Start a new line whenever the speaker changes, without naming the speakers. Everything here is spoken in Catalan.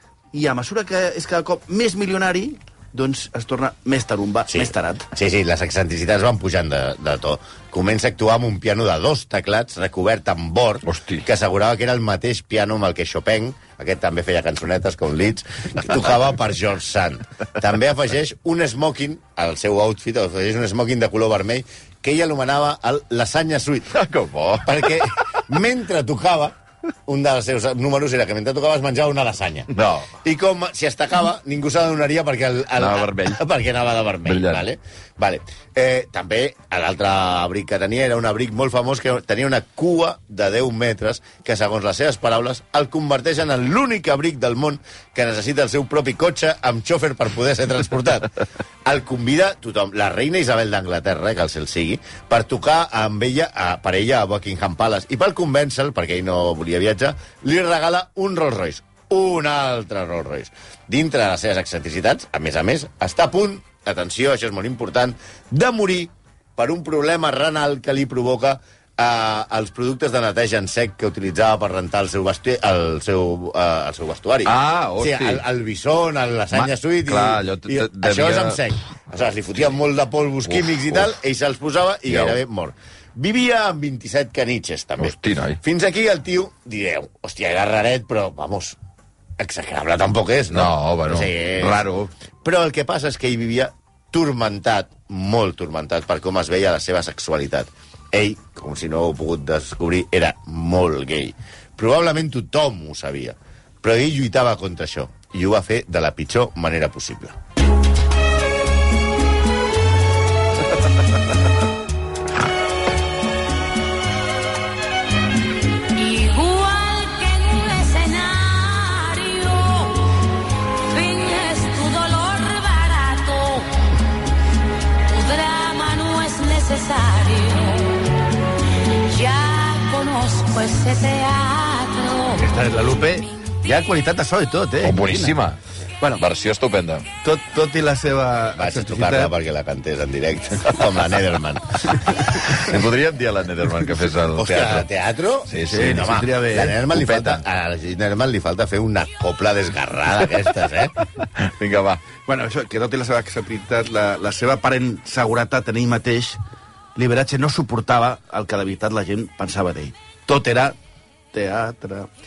i a mesura que és cada cop més milionari, doncs es torna més tarumba, sí. més tarat.
Sí, sí, les excentricitats van pujant de, de to. Comença a actuar amb un piano de dos teclats recobert amb bord,
Hosti.
que assegurava que era el mateix piano amb el que Chopin, aquest també feia cançonetes com Leeds, que tocava per George Sand. També afegeix un smoking al seu outfit, afegeix un smoking de color vermell, que ell anomenava el Lasagna Suite.
Ah, que bo.
Perquè mentre tocava, un dels seus números era que mentre tocava es menjava una lasanya.
No.
I com si es tacava, ningú se n'adonaria perquè... El, el,
Anava vermell.
Perquè anava de vermell,
Brillant.
vale? Vale. Eh, també, l'altre abric que tenia era un abric molt famós que tenia una cua de 10 metres que, segons les seves paraules, el converteixen en l'únic abric del món que necessita el seu propi cotxe amb xòfer per poder ser transportat. El convida tothom, la reina Isabel d'Anglaterra, eh, que el cel sigui, per tocar amb ella, a, per ella a Buckingham Palace. I per convèncer-lo, perquè ell no volia viatjar, li regala un Rolls Royce. Un altre Rolls Royce. Dintre de les seves excentricitats, a més a més, està a punt atenció, això és molt important, de morir per un problema renal que li provoca eh, els productes de neteja en sec que utilitzava per rentar el seu, vestu el seu, eh, el seu vestuari.
Ah,
sí,
hosti.
el, el bison, el lasanya
Ma-
suite...
clar,
i,
allò te-
i,
te-
això
devia-
és en sec. Aleshores, li fotien molt de polvos
Uf,
químics i tal,
uf.
ell se'ls posava i
Ja ho-
gairebé mort. Vivia amb 27 canitxes, també.
Hosti, noi.
Fins aquí el tio, direu, hòstia, era raret, però, vamos, execrable tampoc és, no?
No, bueno,
és-
raro.
Però el que passa és que ell vivia turmentat molt turmentat per com es veia la seva sexualitat. Ell, com si no ho heu pogut descobrir, era molt gay. Probablement tothom ho sabia, però ell lluitava contra això i ho va fer de la pitjor manera possible.
Igual que en un escenario, finges tu dolor barato, tu drama no es necesario. Ya conozco ese teatro.
Aquesta és la Lupe. Hi ha qualitat de so i tot, eh?
Oh, boníssima.
Bueno,
Versió estupenda.
tot, tot i la seva...
Vaig a tocar-la
excentricitat,
perquè la cantés en directe, com la Nederman.
Li podríem dir a la Nederman que fes el teatre.
Hòstia, el teatre?
Sí, sí,
sí
li
no, home,
saldria bé,
la
eh?
Nederman li
Ho peta.
falta, a la Nederman li falta fer una copla desgarrada d'aquestes, eh?
Vinga, va.
Bueno, això, que tot i la seva acceptabilitat, la, la seva aparent seguretat en ell mateix, Liberace no suportava el que de veritat la gent pensava d'ell. Tot era teatre.